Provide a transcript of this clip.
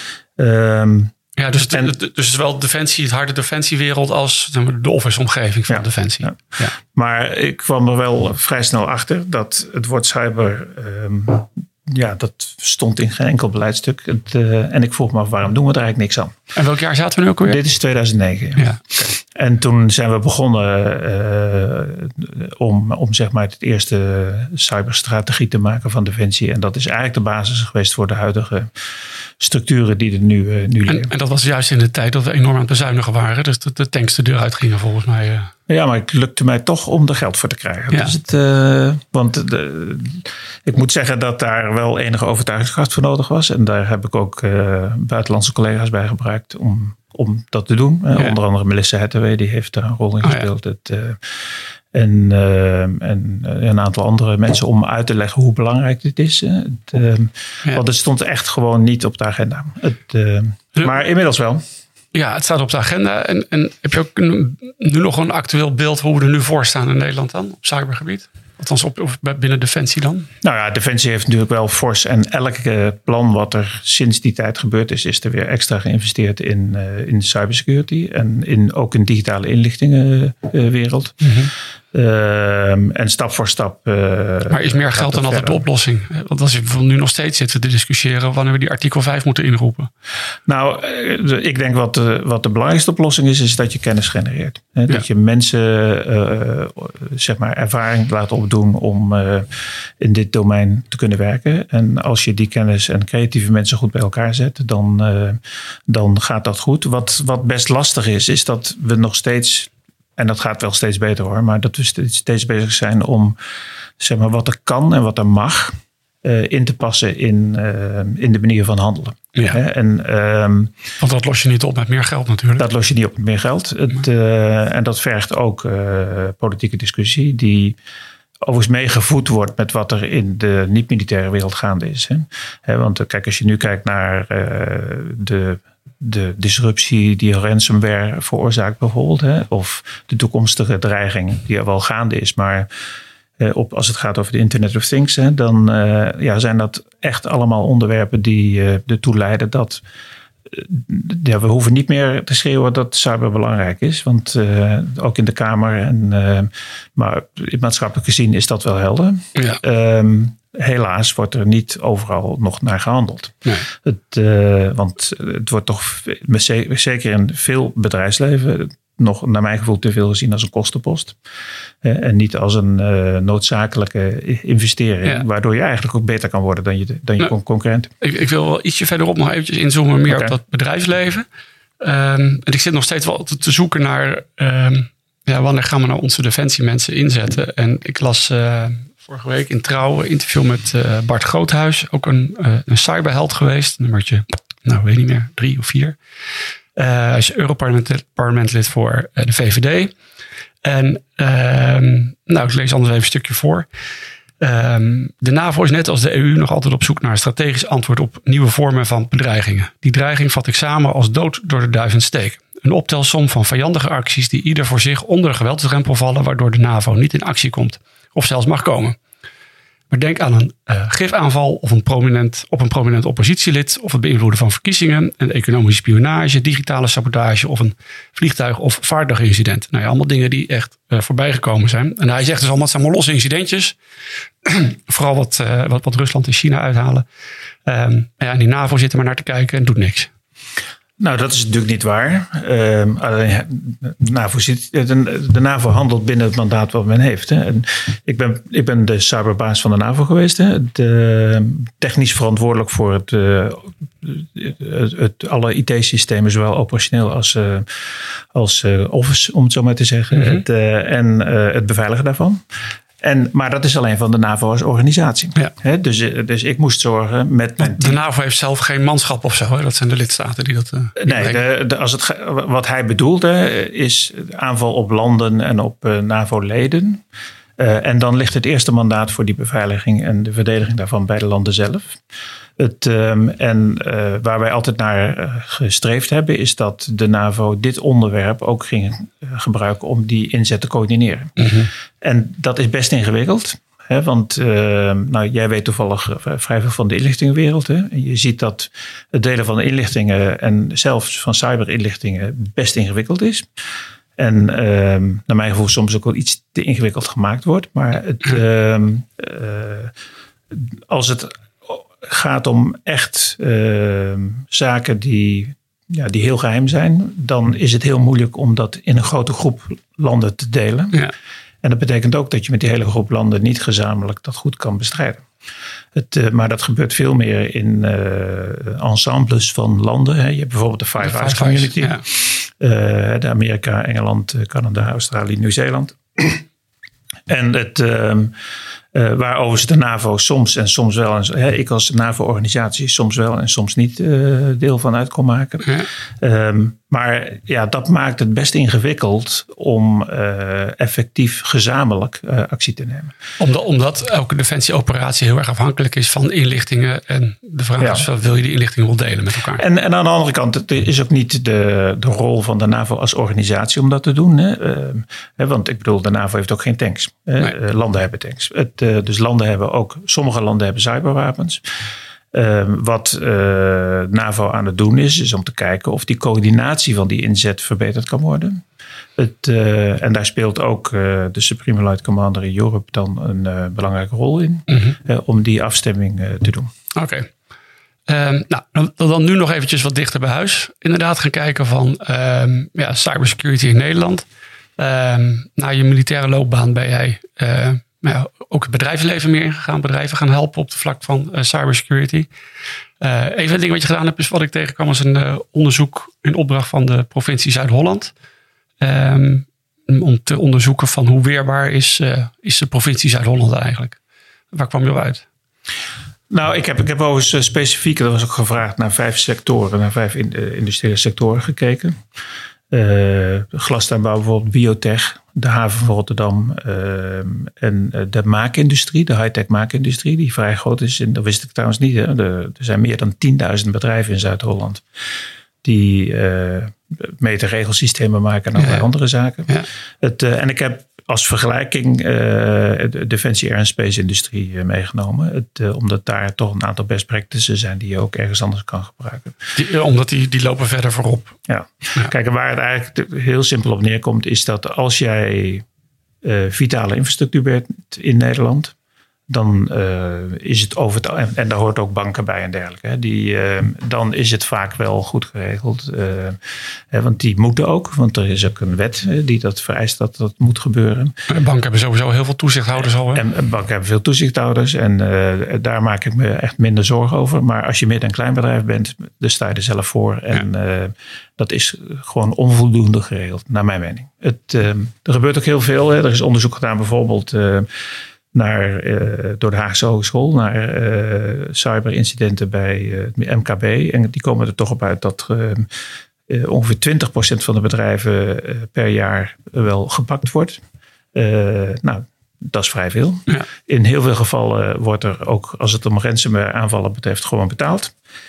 Um, Ja, dus, en, dus wel defensie, het harde defensiewereld als de office-omgeving van defensie. Ja. ja. Maar ik kwam er wel vrij snel achter dat het woord cyber ehm, ja, dat stond in geen enkel beleidstuk. Het, uh, en ik vroeg me af, waarom doen we er eigenlijk niks aan? En welk jaar zaten we nu ook weer? Dit is 2009. Ja. En toen zijn we begonnen uh, om, om zeg maar het eerste cyberstrategie te maken van Defensie. En dat is eigenlijk de basis geweest voor de huidige structuren die er nu, uh, nu liggen. En, en, dat was juist in de tijd dat we enorm aan het bezuinigen waren. Dus de, de tanks de deur uitgingen volgens mij. Ja, maar het lukte mij toch om er geld voor te krijgen. Ja. Dus het, uh, want de, ik moet zeggen dat daar wel enige overtuigingskracht voor nodig was. En daar heb ik ook uh, buitenlandse collega's bij gebruikt om, om dat te doen. Ja. Onder andere Melissa Hathaway, die heeft daar een rol in gespeeld. Oh, ja. het, uh, en, en een aantal andere mensen om uit te leggen hoe belangrijk dit is. Het, want het stond echt gewoon niet op de agenda. Het, maar inmiddels wel. Ja, het staat op de agenda. En, en heb je ook nu nog een actueel beeld hoe we er nu voor staan in Nederland dan op cybergebied? Althans op, of binnen Defensie dan? Nou ja, Defensie heeft natuurlijk wel fors. En elk plan wat er sinds die tijd gebeurd is, is er weer extra geïnvesteerd in, uh, in cybersecurity. En in, ook in digitale inlichtingenwereld. Uh, mm -hmm. Uh, en stap voor stap. Uh, maar is meer geld dan altijd de oplossing? Want als je nu nog steeds zitten te discussiëren wanneer we die artikel 5 moeten inroepen. Nou, uh, ik denk wat de, wat de belangrijkste oplossing is, is dat je kennis genereert. Hè? Dat je mensen zeg maar ervaring laat opdoen om in dit domein te kunnen werken. En als je die kennis en creatieve mensen goed bij elkaar zet, dan, dan gaat dat goed. Wat, wat best lastig is, is dat we nog steeds en dat gaat wel steeds beter hoor. Maar dat we steeds bezig zijn om zeg maar, wat er kan en wat er mag uh, in te passen in, uh, in de manier van handelen. Ja. En, um, Want dat los je niet op met meer geld natuurlijk. Dat los je niet op met meer geld. Het, uh, en dat vergt ook politieke discussie die overigens meegevoed wordt met wat er in de niet-militaire wereld gaande is. Hè? want kijk, als je nu kijkt naar de de disruptie die ransomware veroorzaakt bijvoorbeeld. Hè, of de toekomstige dreiging die er wel gaande is. Maar eh, op, als het gaat over de Internet of Things, hè, dan uh, ja, zijn dat echt allemaal onderwerpen die uh, ertoe leiden dat ja, we hoeven niet meer te schreeuwen dat cyber belangrijk is. Want uh, ook in de Kamer, en, uh, maar maatschappelijk gezien is dat wel helder. Ja. Um, helaas wordt er niet overal nog naar gehandeld. Nee. Het, uh, want het wordt toch zeker in veel bedrijfsleven nog naar mijn gevoel te veel gezien als een kostenpost. Uh, en niet als een uh, noodzakelijke investering. Ja. Waardoor je eigenlijk ook beter kan worden dan je, dan je nou, concurrent. Ik, ik, wil wel ietsje verderop nog eventjes inzoomen meer okay. op dat bedrijfsleven. Um, en ik zit nog steeds wel te zoeken naar... Um, ja, wanneer gaan we nou onze defensiemensen inzetten? En ik las vorige week in Trouw interview met uh, Bart Groothuis. Ook een, uh, een cyberheld geweest. Nummertje, nou weet niet meer, drie of vier. Uh, hij is Europarlementlid voor de VVD. En nou, ik lees anders even een stukje voor. Um, de NAVO is net als de EU nog altijd op zoek naar een strategisch antwoord op nieuwe vormen van bedreigingen. Die dreiging vat ik samen als dood door de duizend steek. Een optelsom van vijandige acties die ieder voor zich onder de geweldsdrempel vallen, waardoor de NAVO niet in actie komt of zelfs mag komen. Maar denk aan een uh, gifaanval of een prominent, op een prominent oppositielid of het beïnvloeden van verkiezingen, een economische spionage, digitale sabotage of een vliegtuig- of vaartuigincident. Nou ja, allemaal dingen die echt uh, voorbij gekomen zijn. En hij zegt dus allemaal, het zijn allemaal losse incidentjes. Vooral wat, uh, wat, wat Rusland en China uithalen. Um, ja, en die NAVO zit er maar naar te kijken en doet niks. Nou, dat is natuurlijk niet waar. Uh, alleen, NAVO zit, de, de, NAVO handelt binnen het mandaat wat men heeft. Hè. En ik, ben, ik ben de cyberbaas van de NAVO geweest. Hè. De, technisch verantwoordelijk voor het, uh, het, het alle IT-systemen, zowel operationeel als, uh, als Office, om het zo maar te zeggen. Mm -hmm. het, en het beveiligen daarvan. En, maar dat is alleen van de NAVO als organisatie. Ja. dus, dus ik moest zorgen met mijn De NAVO heeft zelf geen manschap of zo. Hè? Dat zijn de lidstaten die dat. Uh, nee, de, de, als het, wat hij bedoelde is aanval op landen en op uh, NAVO-leden. Uh, en dan ligt het eerste mandaat voor die beveiliging en de verdediging daarvan bij de landen zelf. Het, um, en uh, waar wij altijd naar uh, gestreefd hebben, is dat de NAVO dit onderwerp ook ging gebruiken om die inzet te coördineren. Mm -hmm. En dat is best ingewikkeld. Hè, want nou, jij weet toevallig vrij veel van de inlichtingenwereld. Hè? En je ziet dat het delen van inlichtingen en zelfs van cyberinlichtingen best ingewikkeld is. En naar mijn gevoel soms ook wel iets te ingewikkeld gemaakt wordt. Maar het, als het gaat om echt zaken die ja, die heel geheim zijn, dan is het heel moeilijk om dat in een grote groep landen te delen. Ja. En dat betekent ook dat je met die hele groep landen niet gezamenlijk dat goed kan bestrijden. Het, uh, maar dat gebeurt veel meer in uh, ensembles van landen. Hè. Je hebt bijvoorbeeld de Five Eyes Community. Ja. De Amerika, Engeland, Canada, Australië, Nieuw-Zeeland. en het, ehm, uh, waar overigens de NAVO soms en soms wel, en, hè, ik als NAVO-organisatie soms wel en soms niet uh, deel van uit kon maken. Ja. Um, maar ja, dat maakt het best ingewikkeld om uh, effectief gezamenlijk actie te nemen. Omdat, omdat elke defensieoperatie heel erg afhankelijk is van inlichtingen. En de vraag ja. is, wil je die inlichtingen wel delen met elkaar? En, en aan de andere kant, het is ook niet de, de rol van de NAVO als organisatie om dat te doen. Hè? Uh, want ik bedoel, de NAVO heeft ook geen tanks. Nee. landen hebben tanks. Het, dus landen hebben ook, sommige landen hebben cyberwapens. Uh, wat uh, NAVO aan het doen is, is om te kijken of die coördinatie van die inzet verbeterd kan worden. Het, uh, en daar speelt ook de Supreme Light Commander in Europe dan een belangrijke rol in, mm -hmm. om die afstemming te doen. Oké. Okay. Um, nou, dan, dan, nu nog eventjes wat dichter bij huis. Inderdaad gaan kijken van um, ja, cybersecurity in Nederland. Um, na je militaire loopbaan ben jij ja, ook het bedrijfsleven meer ingegaan. Bedrijven gaan helpen op de vlak van uh, cybersecurity. Uh, een ding wat je gedaan hebt, is wat ik tegenkwam, was een uh, onderzoek in opdracht van de provincie Zuid-Holland. Um, om te onderzoeken van hoe weerbaar is, is de provincie Zuid-Holland eigenlijk. Waar kwam je op uit? Nou, ik heb, ik heb overigens specifiek, dat was ook gevraagd, naar vijf sectoren, naar vijf in, industriële sectoren gekeken. glastuinbouw bijvoorbeeld, biotech, de haven van Rotterdam uh, en eh, de maakindustrie, de high-tech maakindustrie, die vrij groot is. En dat wist ik trouwens niet. Hè. er zijn meer dan 10.000 bedrijven in Zuid-Holland die uh, meterregelsystemen maken en allerlei andere zaken. Ja. Het, uh, en ik heb als vergelijking uh, de Defensie Air Space industrie uh, meegenomen. Het, uh, omdat daar toch een aantal best practices zijn die je ook ergens anders kan gebruiken. Die, omdat die, die lopen verder voorop. Ja. ja. Kijk, waar het eigenlijk heel simpel op neerkomt, is dat als jij vitale infrastructuur bent in Nederland, dan uh, is het over het, en, en, daar hoort ook banken bij en dergelijke. Hè, die, uh, dan is het vaak wel goed geregeld. Uh, hè, want die moeten ook, want er is ook een wet die dat vereist dat dat moet gebeuren. En banken hebben sowieso heel veel toezichthouders al. Hè? En, en, banken hebben veel toezichthouders en daar maak ik me echt minder zorgen over. Maar als je meer een klein bedrijf bent, dan sta je er zelf voor. En ja. dat is gewoon onvoldoende geregeld, naar mijn mening. Het, er gebeurt ook heel veel. Hè. Er is onderzoek gedaan bijvoorbeeld naar, uh, door de Haagse Hogeschool naar uh, cyberincidenten bij uh, het MKB. En die komen er toch op uit dat ongeveer 20% van de bedrijven per jaar wel gepakt wordt. nou, dat is vrij veel. Ja. In heel veel gevallen wordt er ook, als het om ransomware aanvallen betreft, gewoon betaald.